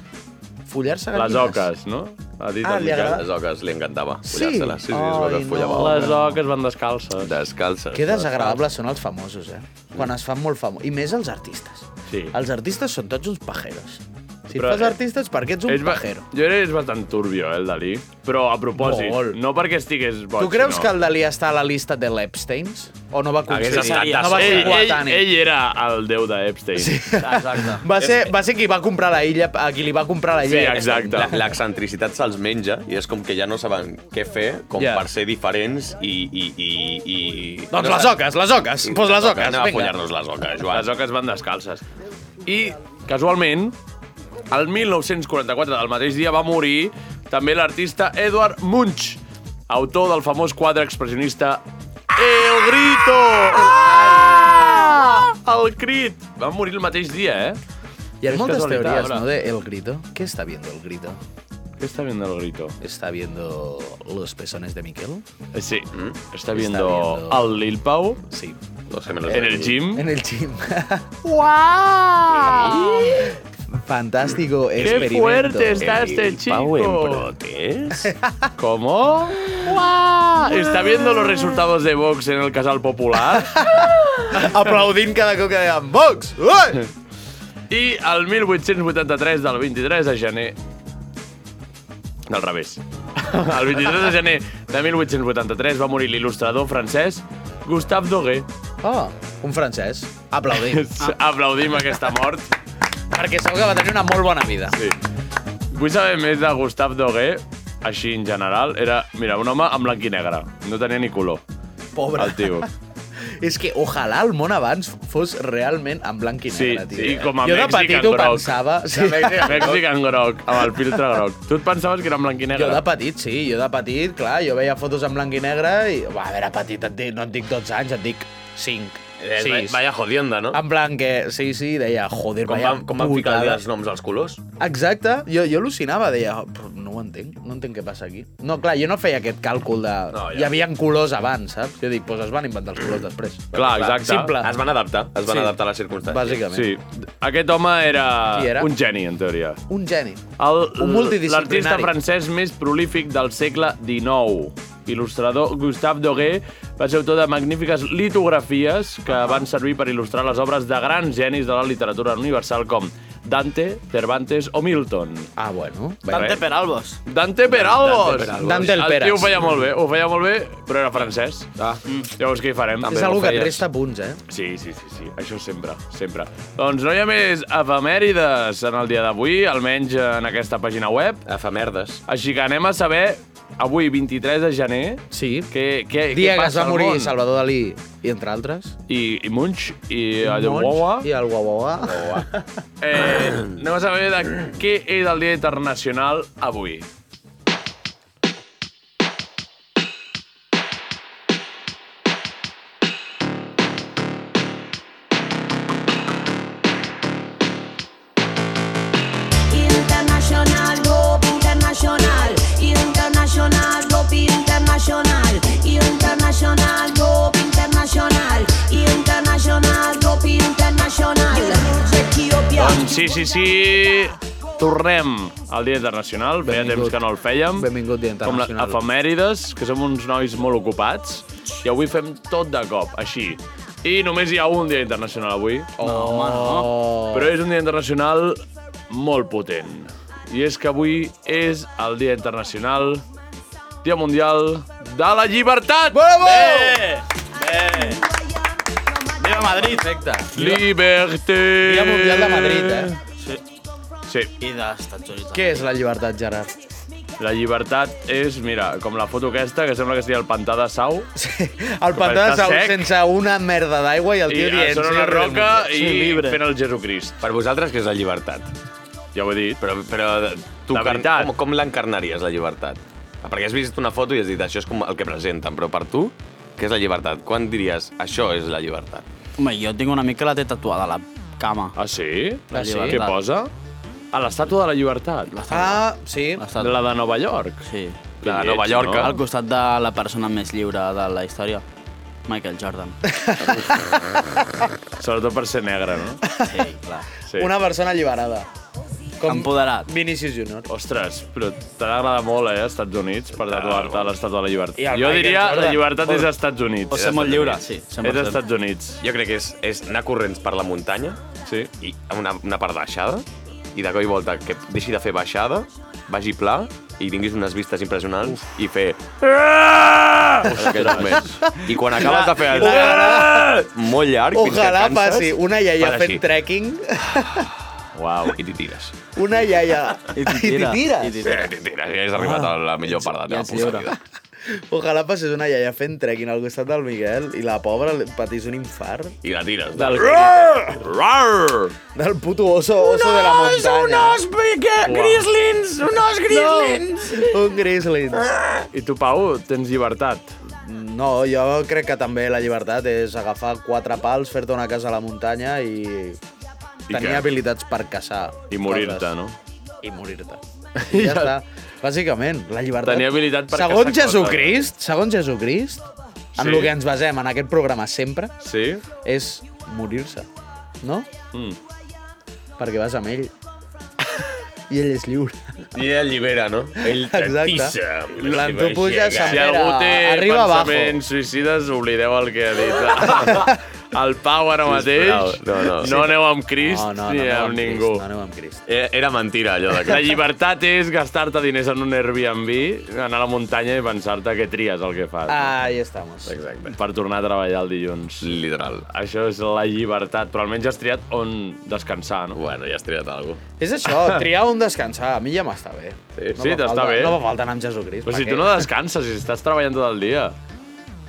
Follar-se Les gallines? oques, no? Ha dit Ah, el li Miquel. agrada. Les oques li encantava Sí? follar-se-les. Sí, sí, es Ai, veu que no. follava. Les oques van descalces. Descalces. Que desagradables són els famosos, eh? Quan es fan molt famosos. I més els artistes. Sí. Els artistes són tots uns pajeros. Si Però- eh, fas artista és perquè ets un És ba- pajero. Jo crec que és bastant turbio, eh, el Dalí. Però a propòsit, Molt. no perquè estigués boig, Tu creus sinó- que el Dalí està a la lista de l'Epsteins? O no va aconseguir? Hagués estat no va de ser ell, ell, coetani. ell era el déu d'Epstein. Sí. Exacte. Va ser, va ser qui va comprar la illa, a qui li va comprar la Sí, illa. exacte. La- L'excentricitat se'ls menja i és com que ja no saben què fer com Ja. per ser diferents i... i, i, i... Doncs les oques, les oques. Pues les oques, Anem a vinga. follar-nos les oques, Joan. Les oques van descalces. I, casualment, el 1944 del mateix dia va morir també l'artista Edward Munch, autor del famós quadre expressionista El Grito! Ah! El crit! Va morir el mateix dia, eh? Hi ha És moltes casualitat, teories, ara. ¿no? De El Grito. ¿Qué está viendo El Grito? Què està viendo El Grito? ¿Está viendo los pezones de Miquel? Eh, Sí, està Està viendo viendo- el Lil Pau Sí. No sé, me lo- en el gym. En el gym. ¡Wow! Fantástico ¡Qué experimento. fuerte está este Pau en chico! brotes. ¿Cómo? ¿Está viendo los resultados de Vox en el Casal Popular? Aplaudint cada cop que deien Vox! Ui! I el 1883 del 23 de gener... Del revés. El 23 de gener de 1883 va morir l'il·lustrador francès Gustave Doré. Oh, un francès. Aplaudint. Ah. Aplaudim aquesta mort. Perquè segur que va tenir una molt bona vida. Sí. Vull saber més de Gustave Doré, així en general. Era, mira, un home en blanc i negre. No tenia ni color, Pobre. el tio. És que ojalà el món abans fos realment en blanc i Sí, negre, tio. sí, eh? com a jo Mexican de petit ho Rock. pensava. Sí. Mexican groc, amb el filtre groc. Tu et pensaves que era en blanc i negre? Jo de petit, sí, jo de petit, clar, jo veia fotos en blanc i negre i, va, a veure, petit, et dic, no et dic 12 anys, et dic 5, Eh, 6. Vaya jodienda, no? En plan que, sí, sí, deia, joder, Com vaya van, com van ficar putada. els noms als colors? Exacte, jo, jo al·lucinava, deia, "Oh, però no ho entenc, no entenc què passa aquí. No, clar, jo no feia aquest càlcul de... No, No, ja. ja. Hi havia colors abans, saps? Jo dic, doncs es van inventar els colors després. Clar, exacte. Simple. Es van adaptar, es van Sí. adaptar a les circumstàncies. Bàsicament. Sí. Aquest home era, eh? Qui era? un geni, en teoria. Un geni. El, Un multidisciplinari. L'artista francès més prolífic del segle XIX. Il·lustrador Gustave Doré va ser autor de magnífiques litografies que van servir per il·lustrar les obres de grans genis de la literatura universal com Dante, Cervantes o Milton. Ah, bueno. Dante Peralbos. Dante Peralbos! Dante el El tio ho Peras. feia molt bé, ho feia molt bé, però era francès. Mm. Ah. Llavors què hi farem? És algo que et resta punts, eh? Sí, sí, sí, sí, això sempre, sempre. Doncs no hi ha més efemèrides en el dia d'avui, almenys en aquesta pàgina web. Efemerdes. Així que anem a saber, avui, 23 de gener, Sí. què, què, Dia què que es passa va al morir món. Salvador Dalí, i entre altres. I, i Munch, i Adewowa. Monch I el Guauauà. Eh, anem a saber de què és el Dia Internacional avui. Internacional, Bob Internacional, Internacional, Bob Internacional, Internacional, Bob Internacional, Internacional, Bob Internacional. Etiòpia. Doncs sí, sí, sí, tornem al Dia Internacional. Feia temps Benvingut. que no el fèiem. Benvingut Dia Com Internacional. les efemèrides, que som uns nois molt ocupats, i avui fem tot de cop, així. I només hi ha un Dia Internacional avui, Oh. No, home, no. però és un Dia Internacional molt potent. I és que avui és el Dia Internacional, Dia Mundial de la Llibertat! Bravo! Bé! Viva Madrid! Perfecte. Liberté! Dia Mundial de Madrid, eh? Sí. I d'Estats Units. Què és la llibertat, Gerard? La llibertat és, mira, com la foto aquesta, que sembla que sigui el pantà de Sau, Sí, el pantà de està Saúl sec. sense una merda d'aigua i el i tio dient... sobre una "Sí, roca i sí, libre". fent el Jesucrist. Per vosaltres, què és la llibertat? Ja ho he dit. Però, però tu La car- veritat. com, com l'encarnaries, la llibertat? Ah, Perquè has vist una foto i has dit això és com el que presenten, però per tu, què és la llibertat? Quan diries això és la llibertat? Home, jo tinc una mica la té tatuada a la cama. Ah, sí? La sí? Què posa? A l'estàtua de la llibertat. Ah, sí. L'estat... La de Nova York. Sí. La de Nova York. Al costat de la persona més lliure de la història. Michael Jordan. Sobretot per ser negre, no? Sí, clar. Sí. Una persona alliberada. Com Empoderat. Vinicius Junior. Ostres, però t'ha d'agradar molt, eh, als Estats Units, per tatuar-te a l'estàtua de la llibertat. I el Jo Michael diria la Jordan. llibertat és O- als Estats Units. O ser molt lliure, sí. És 100%. als Estats Units, Jo crec que és, és anar corrents per la muntanya sí. i amb una, una part d'aixada i de coi volta que deixi de fer baixada, vagi pla i tinguis unes vistes impressionants Uf. i fer... Ostres. I quan acabes de fer el... Molt Ojalà llarg, fins que canses, passi una iaia fas fent així. trekking, Uau, i t'hi tires. una iaia... I t'hi tira, i t'hi tires. tira. Eh, t'hi tires, ja has arribat a la millor part de la ja ets teva puta lliure. vida. Ojalà passés una iaia fent trekking al costat del Miguel i la pobra li patís un infart I la tires. Del... Rar! Rar! del puto oso, oso de la muntanya. Un os, un Grizzlins! Un os grizzlins! Un grizzly. I tu, Pau, tens llibertat. No, jo crec que també la llibertat és agafar quatre pals, fer-te una casa a la muntanya i, tenir què? habilitats per caçar. I morir-te, no? I morir-te. I ja està. Bàsicament, la llibertat... Tenir habilitat per segons caçar eh? Jesucrist, segons Jesucrist, Sí. en el que ens basem en aquest programa sempre, Sí? és morir-se, no? Mm. Perquè vas amb ell. I ell és lliure. I ell llibera, no? Ell Exacte. t'atissa. Plan, tu puges a- eh? Si Mira, algú té arriba abajo. pensaments suïcides, oblideu el que ha dit. El Pau ara Sisplau, mateix. no, no. no aneu amb Crist ni aneu amb ningú. Crist, no aneu amb Crist. Eh, Era mentira, allò de La que... llibertat és gastar-te diners en un Airbnb, anar a la muntanya i pensar-te que tries el que fas. Ahí estamos. Exacte. Per tornar a treballar el dilluns. Literal. Això és la llibertat, però almenys has triat on descansar, no? Bueno, ja has triat alguna cosa. És això, triar on descansar. A mi ja m'està bé. Sí, no sí, me t'està falta- bé. No me falta anar amb Jesucrist. Però per si tu què? no descanses, si estàs treballant tot el dia.